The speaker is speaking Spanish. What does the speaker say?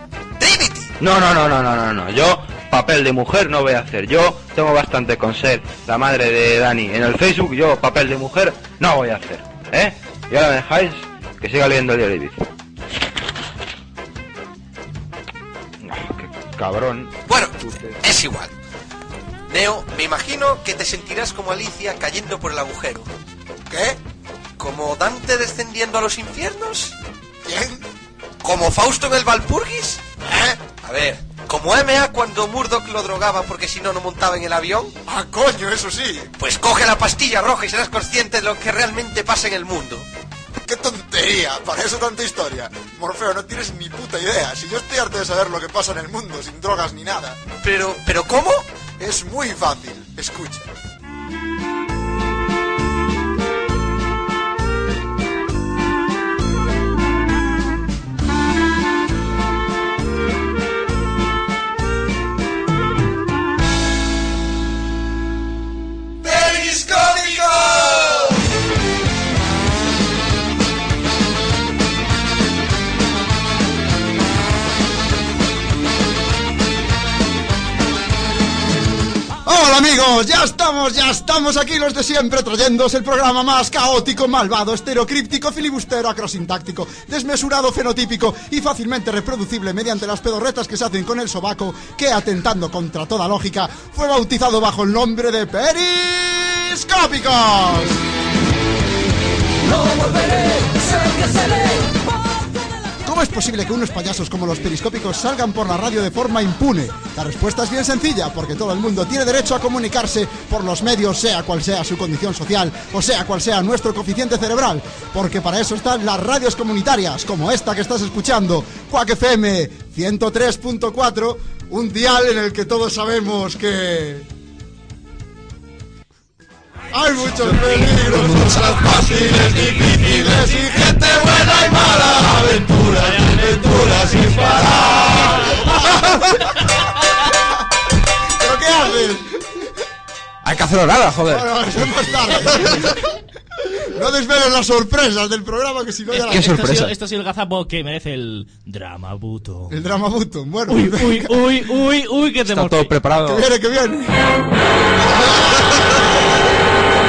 Trinity. No, no, no, no, no, no, no. Yo papel de mujer no voy a hacer. Yo tengo bastante con ser la madre de Dani en el Facebook. Yo papel de mujer no voy a hacer. ¿Eh? Y ahora me dejáis que siga leyendo el diario de Ibiza. Ah, Qué cabrón. Bueno, Usted. es igual. Neo, me imagino que te sentirás como Alicia cayendo por el agujero. ¿Qué? ¿Como Dante descendiendo a los infiernos? ¿Quién? ¿Como Fausto en el Valpurgis? ¿Eh? A ver, ¿como M.A. cuando Murdoch lo drogaba porque si no, no montaba en el avión? Ah, coño, eso sí. Pues coge la pastilla roja y serás consciente de lo que realmente pasa en el mundo. ¡Qué tontería! Para eso tanta historia. Morfeo, no tienes ni puta idea. Si yo estoy harto de saber lo que pasa en el mundo sin drogas ni nada. Pero, ¿pero cómo? Es muy fácil. Escucha. Hola amigos, ya estamos, ya estamos aquí los de siempre trayéndoos el programa más caótico, malvado, estereocríptico, filibustero, acrosintáctico, desmesurado, fenotípico y fácilmente reproducible mediante las pedorretas que se hacen con el sobaco que, atentando contra toda lógica, fue bautizado bajo el nombre de Periscópicos. ¿Cómo es posible que unos payasos como los periscópicos salgan por la radio de forma impune? La respuesta es bien sencilla, porque todo el mundo tiene derecho a comunicarse por los medios, sea cual sea su condición social o sea cual sea nuestro coeficiente cerebral, porque para eso están las radios comunitarias, como esta que estás escuchando, Quack FM 103.4, un dial en el que todos sabemos que... Hay muchos peligros, muchas fáciles, difíciles y gente buena hacer nada, joder. Bueno, es más tarde. No desveles las sorpresas del programa que si no ya la... Qué Esto ha sorpresa. sido- Esto ha sido el gazapo que merece el drama buto. El drama buto, bueno. Uy, uy, uy, uy, uy, que te Está hemos- todo Que preparado. viene, que viene.